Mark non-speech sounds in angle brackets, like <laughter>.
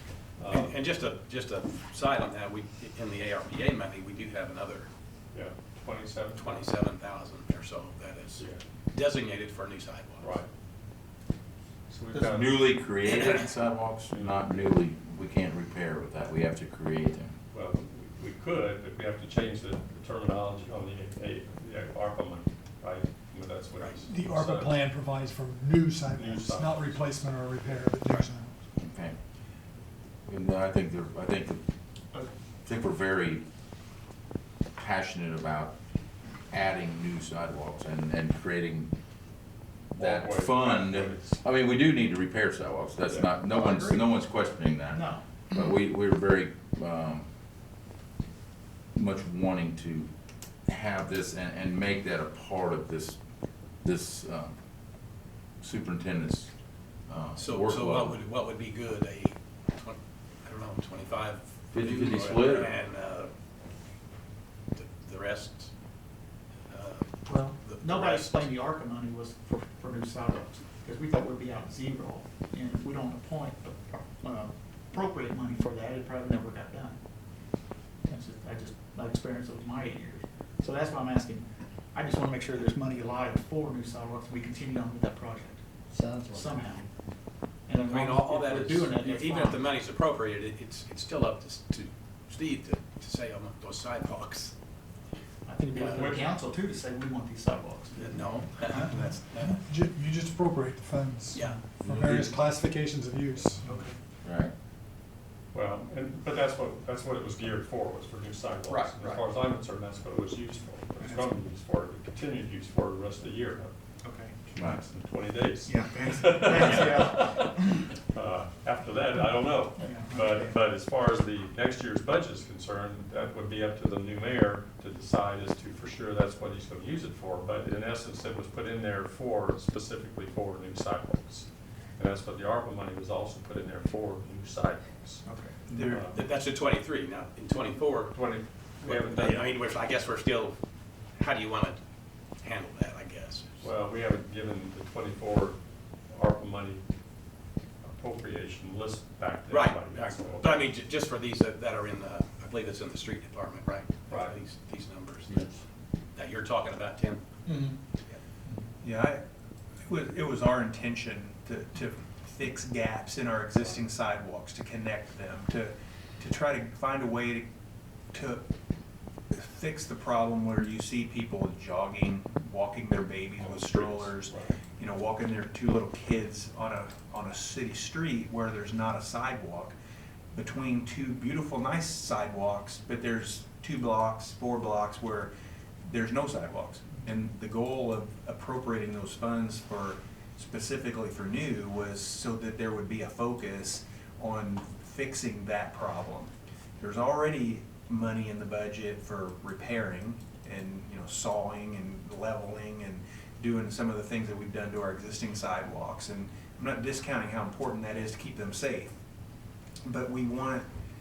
Um, And, and just a, just a side on that, we, in the ARPA money, we do have another Yeah, twenty-seven, twenty-seven thousand or so that is Yeah. designated for new sidewalks. right. So we've That's got, Newly created sidewalks, not newly, we can't repair with that, we have to create them. well, we we could, but we have to change the terminology on the, A- the ARPA money, right? I mean, that's what it's. The ARPA so- plan provides for new New sidewalks, sidewalks. not replacement or repair, but new Right. sidewalks. Okay. And I think they're, I think, I think we're very passionate about adding new sidewalks and, and creating that Walkways, fund. pathways. I mean, we do need to repair sidewalks, that's Yeah. not, no one's, no one's questioning that. No. But we, we're very, um, much wanting to have this and, and make that a part of this, this, um, superintendent's, uh, So, so what workload. would, what would be good, a twen, I don't know, twenty-five? 50/50 or- split? And, uh, the, the rest, uh, Well, The- the nobody rest. explained the ARCA money was for, for new sidewalks, because we thought we'd be out zero, and if we don't appoint, uh, appropriate money for that, it probably never got done. That's just, I just, my experience of my eight years, so that's why I'm asking, I just wanna make sure there's money alive for new sidewalks, we continue on with that project Sounds like. somehow. And I as mean, long all, all as that we're is, doing that, that's even if the fine. money's appropriated, it- it's, it's still up to, s- to Steve to, to say, I want those sidewalks. <laughs> I think it'd be up to the council too to say, we want these sidewalks. No, Uh-huh. that's, that- Ju- You just appropriate the funds. yeah. For various classifications of use. Okay. Right. Well, and, but that's what, that's what it was geared for, was for new sidewalks. Right, And right. As far as I'm concerned, that's what it was used for, What it's going to be used for, it continued to use for the rest of the year, Okay. Right. in twenty days. Yeah, thanks, thanks, <laughs> yeah. Uh, After that, I don't know. Yeah. But, but as far as the next year's budget is concerned, that would be up to the new mayor to decide as to for sure that's what he's going to use it for. But in essence, it was put in there for, specifically for new sidewalks. And that's what the ARPA money was also put in there for, new sidewalks. Uh, Okay. There, that- that's in twenty-three, now, in twenty-four, Twenty, we haven't done. I mean, we're, I guess we're still, how do you wanna handle that, I guess? Well, we haven't given the twenty-four ARPA money appropriation list back to Right, anybody. That's all. but I mean, ju- just for these that that are in the, I believe it's in the street department, right? Right. These, these numbers that- that you're talking about, Tim? Yeah, I, it was, it was our intention to, to fix gaps in our existing sidewalks, to connect them, to, to try to find a way to, to fix the problem where you see people jogging, walking their babies On the with streets, strollers, right. you know, walking their two little kids on a, on a city street where there's not a sidewalk between two beautiful, nice sidewalks, but there's two blocks, four blocks where there's no sidewalks. And the goal of appropriating those funds for, specifically for new, was so that there would be a focus on fixing that problem. There's already money in the budget for repairing and, you know, sawing and leveling and doing some of the things that we've done to our existing sidewalks. And I'm not discounting how important that is to keep them safe, but we want,